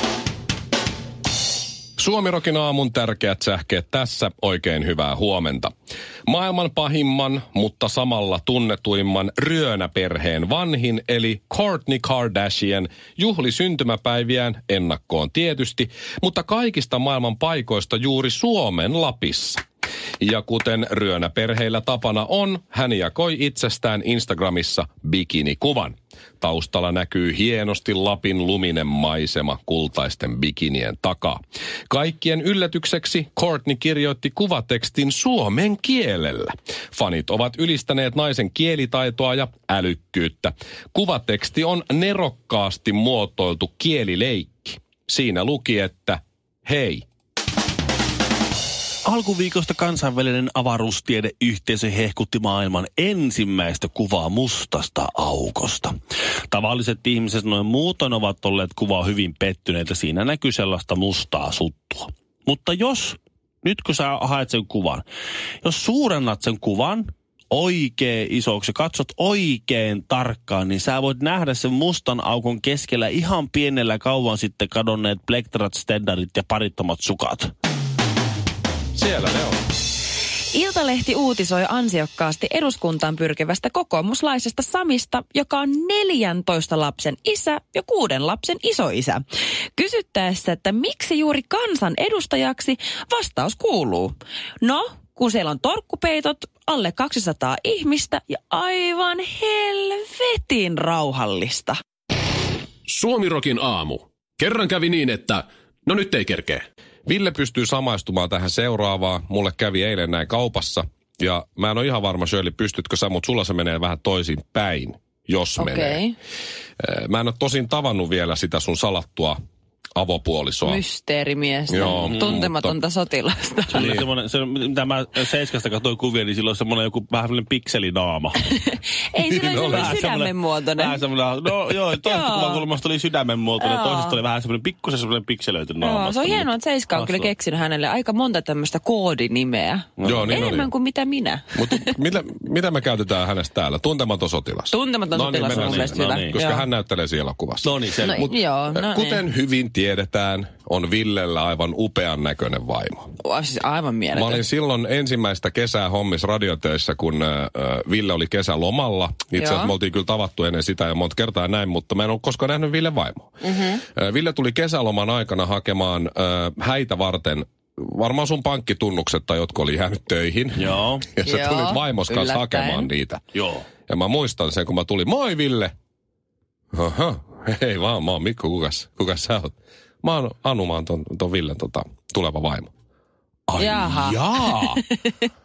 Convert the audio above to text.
Suomirokin aamun tärkeät sähkeet tässä. Oikein hyvää huomenta. Maailman pahimman, mutta samalla tunnetuimman ryönäperheen vanhin, eli Kourtney Kardashian, juhli syntymäpäiviään ennakkoon tietysti, mutta kaikista maailman paikoista juuri Suomen Lapissa. Ja kuten ryönäperheillä tapana on, hän jakoi itsestään Instagramissa bikinikuvan. Taustalla näkyy hienosti Lapin luminen maisema kultaisten bikinien takaa. Kaikkien yllätykseksi Courtney kirjoitti kuvatekstin suomen kielellä. Fanit ovat ylistäneet naisen kielitaitoa ja älykkyyttä. Kuvateksti on nerokkaasti muotoiltu kielileikki. Siinä luki, että hei, Alkuviikosta kansainvälinen avaruustiedeyhteisö hehkutti maailman ensimmäistä kuvaa mustasta aukosta. Tavalliset ihmiset noin muutoin ovat olleet kuvaa hyvin pettyneitä. Siinä näkyy sellaista mustaa suttua. Mutta jos, nyt kun sä haet sen kuvan, jos suurennat sen kuvan oikein isoksi katsot oikein tarkkaan, niin sä voit nähdä sen mustan aukon keskellä ihan pienellä kauan sitten kadonneet plektrat, standardit ja parittomat sukat. Siellä ne on. Iltalehti uutisoi ansiokkaasti eduskuntaan pyrkivästä kokoomuslaisesta Samista, joka on 14 lapsen isä ja kuuden lapsen isoisä. Kysyttäessä, että miksi juuri kansan edustajaksi, vastaus kuuluu. No, kun siellä on torkkupeitot, alle 200 ihmistä ja aivan helvetin rauhallista. Suomirokin aamu. Kerran kävi niin, että no nyt ei kerkeä. Ville pystyy samaistumaan tähän seuraavaan. Mulle kävi eilen näin kaupassa. Ja mä en ole ihan varma, Shirley, pystytkö sä, mutta sulla se menee vähän toisin päin, jos Okei. menee. Äh, Mä en ole tosin tavannut vielä sitä sun salattua avopuolisoa. Mysteerimiestä, Joo, tuntematonta sotilasta. Se oli semmoinen, se, mitä mä Seiskasta katsoin kuvia, niin silloin semmoinen joku vähän semmoinen pikselinaama. Ei Niin ole oli. semmoinen sydämen muotoinen. Vähän semmoinen, no joo, toisesta Joo. kuvakulmasta oli sydämen muotoinen, Joo. toisesta oli vähän semmoinen pikkusen semmoinen pikselöity naama. Joo, se on hienoa, että Seiska on kyllä keksinyt hänelle aika monta tämmöistä koodinimeä. Joo, niin Enemmän oli. kuin mitä minä. Mutta mitä, mitä me käytetään hänestä täällä? Tuntematon sotilas. Tuntematon No niin, sotilas on mun mielestä hyvä. No niin. Koska hän näyttelee siellä kuvassa. No niin. No, joo, no kuten niin. hyvin tiedetään, on Villellä aivan upean näköinen vaimo. Oh, siis aivan Mä mieletön. olin silloin ensimmäistä kesää hommis radiotöissä, kun äh, Ville oli kesälomalla. Itse asiassa me oltiin kyllä tavattu ennen sitä ja monta kertaa näin, mutta mä en ole koskaan nähnyt Ville vaimoa. Mm-hmm. Äh, Ville tuli kesäloman aikana hakemaan äh, häitä varten varmaan sun pankkitunnukset tai jotka oli jäänyt töihin. Joo, Ja sä Joo, tulit vaimos kanssa yllättäen. hakemaan niitä. joo. Ja mä muistan sen, kun mä tulin, moi Ville. Aha, hei vaan, mä oon Mikko, kukas, kukas sä oot? Mä oon Anu, mä oon ton, ton Villen tota, tuleva vaimo. Ai Jaha. jaa.